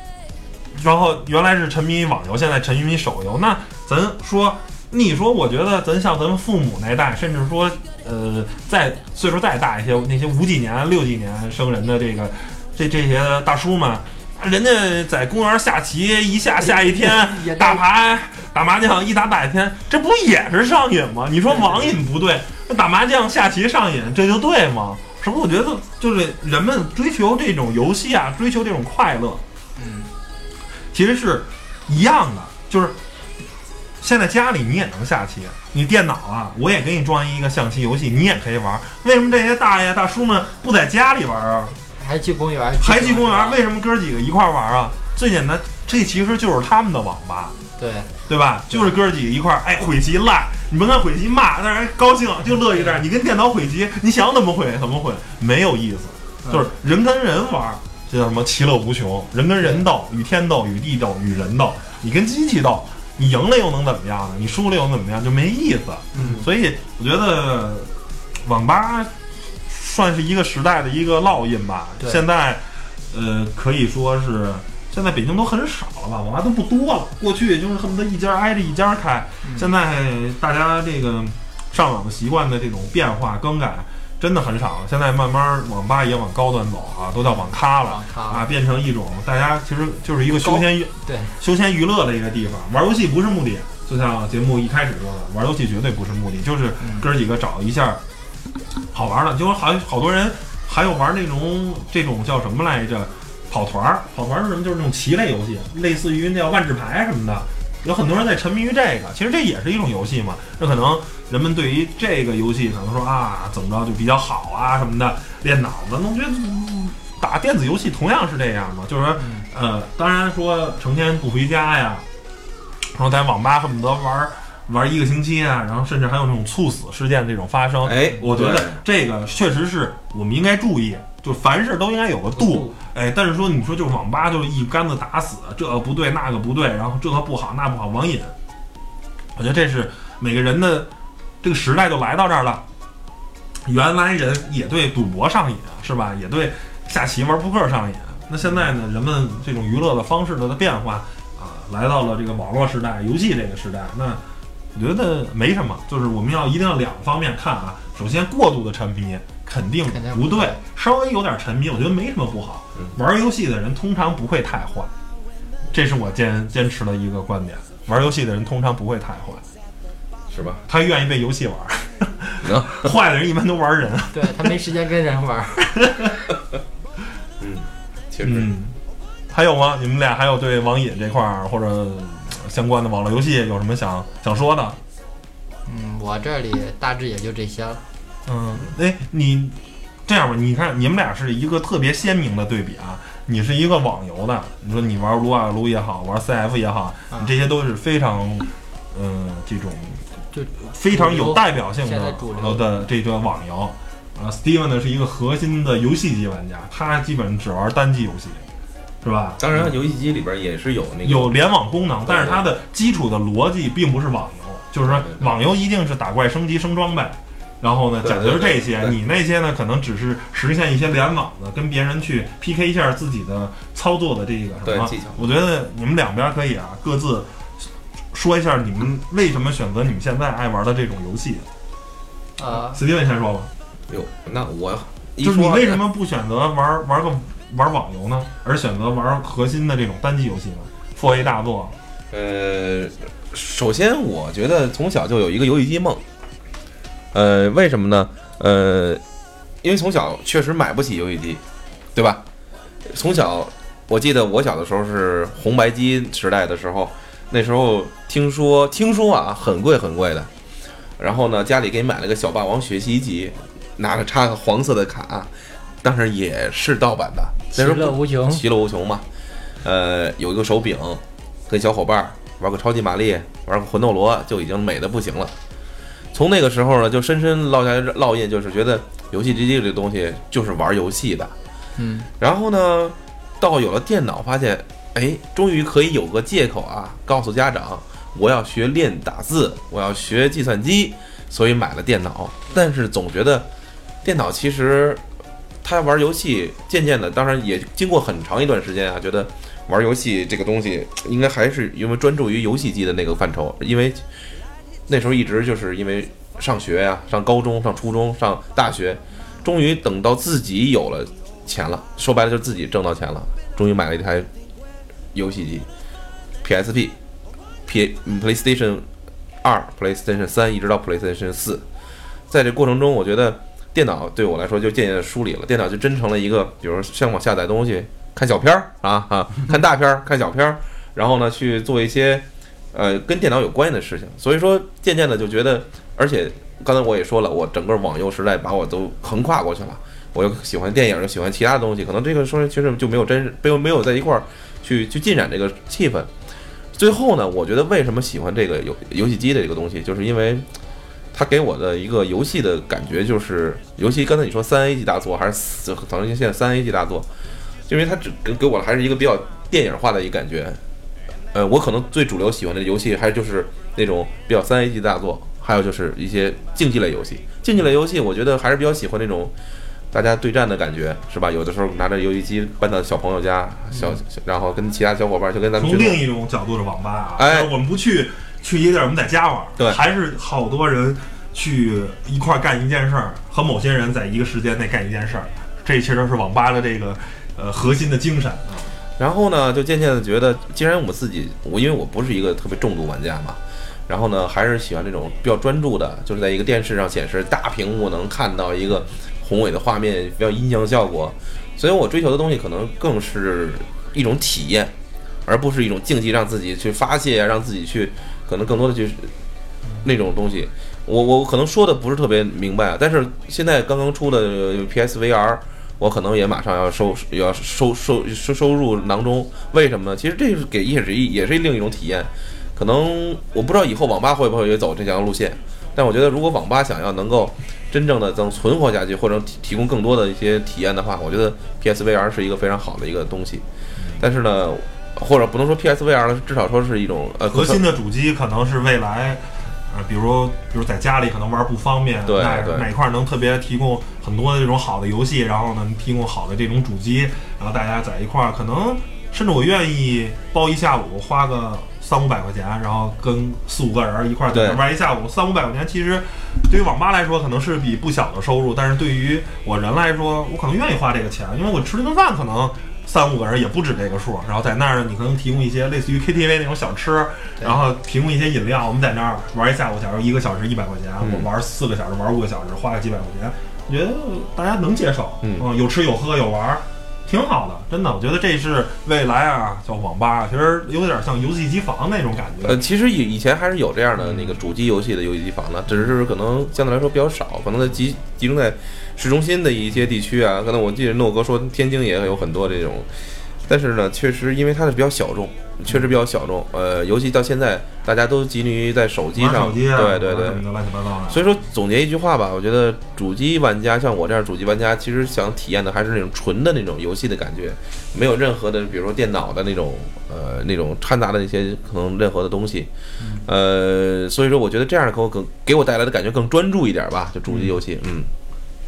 然后原来是沉迷于网游，现在沉迷于手游。那咱说，你说，我觉得咱像咱们父母那代，甚至说，呃，再岁数再大一些，那些五几年、六几年生人的这个这这些大叔们，人家在公园下棋，一下下一天，打牌、打麻将一打打一天，这不也是上瘾吗？你说网瘾不对，那打麻将、下棋上瘾，这就对吗？是不是？我觉得就是人们追求这种游戏啊，追求这种快乐，嗯，其实是一样的，就是现在家里你也能下棋，你电脑啊，我也给你装一个象棋游戏，你也可以玩。为什么这些大爷大叔们不在家里玩啊？还去公园，还去公园？为什么哥几个一块儿玩啊？最简单，这其实就是他们的网吧，对，对吧？就是哥几个一块儿，哎，毁棋赖，你甭看毁棋骂，但是高兴就乐一阵儿。你跟电脑毁棋，你想怎么毁怎么毁，没有意思。就是人跟人玩儿，这叫什么？其乐无穷。人跟人斗，与天斗，与地斗，与人斗。你跟机器斗，你赢了又能怎么样呢？你输了又能怎么样？就没意思。嗯，所以我觉得网吧算是一个时代的一个烙印吧。现在呃可以说是现在北京都很少了吧，网吧都不多了。过去就是恨不得一家挨着一家开，嗯现在大家这个上网的习惯的这种变化更改。真的很少了，现在慢慢网吧也往高端走啊，都叫网咖了啊，变成一种大家其实就是一个休闲娱对，休闲娱乐的一个地方。玩游戏不是目的，就像节目一开始说的，玩游戏绝对不是目的，就是嗯哥儿几个找一下好玩的。就好好多人还有玩那种这种叫什么来着？跑团儿，跑团儿是什么？就是那种棋类游戏，类似于那叫万智牌什么的。有很多人在沉迷于这个，其实这也是一种游戏嘛。那可能人们对于这个游戏可能说啊，怎么着就比较好啊什么的，练脑子，那我觉得打？电子游戏同样是这样嘛，就是说，呃，当然说成天不回家呀，然后在网吧恨不得玩玩一个星期啊，然后甚至还有那种猝死事件这种发生。哎我觉得这个确实是我们应该注意，就凡事都应该有个度。哎，但是说你说就是网吧就是一竿子打死，这个不对那个不对，然后这个不好那不好，网瘾。我觉得这是每个人的这个时代就来到这儿了。原来人也对赌博上瘾，是吧？也对下棋玩扑克上瘾。那现在呢，人们这种娱乐的方式的变化啊，来到了这个网络时代、游戏这个时代。那我觉得没什么，就是我们要一定要两方面看啊。首先，过度的沉迷肯定不对，稍微有点沉迷，我觉得没什么不好。玩游戏的人通常不会太坏，这是我坚坚持的一个观点。玩游戏的人通常不会太坏，是吧？他愿意被游戏玩。能，坏的人一般都玩人。对他没时间跟人玩 嗯。确实，嗯，还有吗？你们俩还有对网瘾这块儿或者呃相关的网络游戏有什么想想说的？嗯，我这里大致也就这些了。嗯，哎，你这样吧，你看你们俩是一个特别鲜明的对比啊。你是一个网游的，你说你玩撸啊撸也好，玩 CF 也好，啊你这些都是非常，嗯、这种就非常有代表性的的这个网游。啊，Steven 呢是一个核心的游戏机玩家，他基本只玩单机游戏，是吧？当然，游戏机里边也是有那个有联网功能，但是它的基础的逻辑并不是网游，就是说网游一定是打怪升级升装备，然后呢讲究是这些，你那些呢可能只是实现一些联网的，跟别人去 PK 一下自己的操作的这个什么。对技巧。我觉得你们两边可以啊，各自说一下你们为什么选择你们现在爱玩的这种游戏。呃，史蒂文先说吧，哟，那我就是你为什么不选择玩玩个玩网游呢，而选择玩核心的这种单机游戏呢？4 A 大作，呃，首先我觉得从小就有一个游戏机梦。呃，为什么呢？呃，因为从小确实买不起游戏机，对吧？从小我记得我小的时候是红白机时代的时候，那时候听说听说啊很贵很贵的，然后呢家里给你买了个小霸王学习机，拿着插个黄色的卡，但是也是盗版的，其乐无穷。其乐无穷嘛。呃，有一个手柄，跟小伙伴儿玩个超级玛丽，玩个魂斗罗，就已经美的不行了。从那个时候呢，就深深烙下烙印，就是觉得游戏机这个东西就是玩游戏的。嗯，然后呢，到有了电脑，发现，哎，终于可以有个借口啊，告诉家长我要学练打字，我要学计算机，所以买了电脑。但是总觉得电脑其实他玩游戏，渐渐的，当然也经过很长一段时间啊，觉得玩游戏这个东西应该还是因为专注于游戏机的那个范畴，因为那时候一直就是因为上学呀、上高中、上初中、上大学，终于等到自己有了钱了，说白了就是自己挣到钱了，终于买了一台游戏机，PSP、P、嗯 PlayStation 二、PlayStation 三，一直到 PlayStation 四。在这过程中，我觉得电脑对我来说就渐渐地梳理了，电脑就真成了一个，比如上网下载东西、看小片儿啊啊，看大片儿、看小片儿，然后呢去做一些呃跟电脑有关系的事情。所以说，渐渐的就觉得，而且刚才我也说了，我整个网游时代把我都横跨过去了。我又喜欢电影，又喜欢其他东西，可能这个说其实就没有真没有没有在一块儿去去浸染这个气氛。最后呢，我觉得为什么喜欢这个游游戏机的这个东西，就是因为它给我的一个游戏的感觉，就是游戏刚才你说三 A 级大作还是四可能现在三 A 级大作，因为它只给给我的还是一个比较电影化的一个感觉。呃，我可能最主流喜欢的游戏还就是那种比较三 A 级大作，还有就是一些竞技类游戏。竞技类游戏，我觉得还是比较喜欢那种大家对战的感觉，是吧？有的时候拿着游戏机搬到小朋友家，小小然后跟其他小伙伴就跟咱们从另一种角度的网吧啊，哎我们不去去一个地儿，我们在家玩，对。还是好多人去一块儿干一件事儿，和某些人在一个时间内干一件事儿，这其实是网吧的这个呃核心的精神。啊。然后呢，就渐渐的觉得，既然我自己，我因为我不是一个特别重度玩家嘛，然后呢，还是喜欢这种比较专注的，就是在一个电视上显示大屏幕能看到一个宏伟的画面，比较音响效果，所以我追求的东西可能更是一种体验，而不是一种竞技，让自己去发泄啊，让自己去可能更多的就是那种东西。我我可能说的不是特别明白啊，但是现在刚刚出的 PSVR，我可能也马上要收要收收收收入囊中。为什么呢？其实这是给也是一也是另一种体验。可能我不知道以后网吧会不会也走这条路线，但我觉得如果网吧想要能够真正的能存活下去，或者提提供更多的一些体验的话，我觉得 PSVR 是一个非常好的一个东西。但是呢，或者不能说 PSVR 了，至少说是一种呃核心的主机可能是未来，呃，比如比如在家里可能玩不方便，对哪对哪块能特别提供很多的这种好的游戏，然后呢提供好的这种主机，然后大家在一块儿，可能甚至我愿意包一下午，花个三五百块钱，然后跟四五个人一块儿在那玩一下午，三五百块钱其实对于网吧来说可能是笔不小的收入，但是对于我人来说，我可能愿意花这个钱，因为我吃了顿饭可能。三五个人也不止这个数，然后在那儿呢，你可能提供一些类似于 KTV 那种小吃，然后提供一些饮料。我们在那儿玩一下午，假如一个小时一百块钱，嗯我玩四个小时，玩五个小时，花个几百块钱，我觉得大家能接受。嗯有吃有喝有玩，挺好的，真的。我觉得这是未来啊，叫网吧，其实有点像游戏机房那种感觉。呃，其实以以前还是有这样的那个主机游戏的游戏机房的，只是可能相对来说比较少，可能在集集中在市中心的一些地区啊。可能我记得诺哥说天津也有很多这种，但是呢，确实因为它是比较小众，确实比较小众。呃，尤其到现在大家都集中于在手机上，手机啊，对对对乱七八糟的。所以说总结一句话吧，我觉得主机玩家像我这样主机玩家，其实想体验的还是那种纯的那种游戏的感觉，没有任何的，比如说电脑的那种呃那种掺杂的那些可能任何的东西，呃，所以说我觉得这样给我更给我带来的感觉更专注一点吧，就主机游戏，嗯，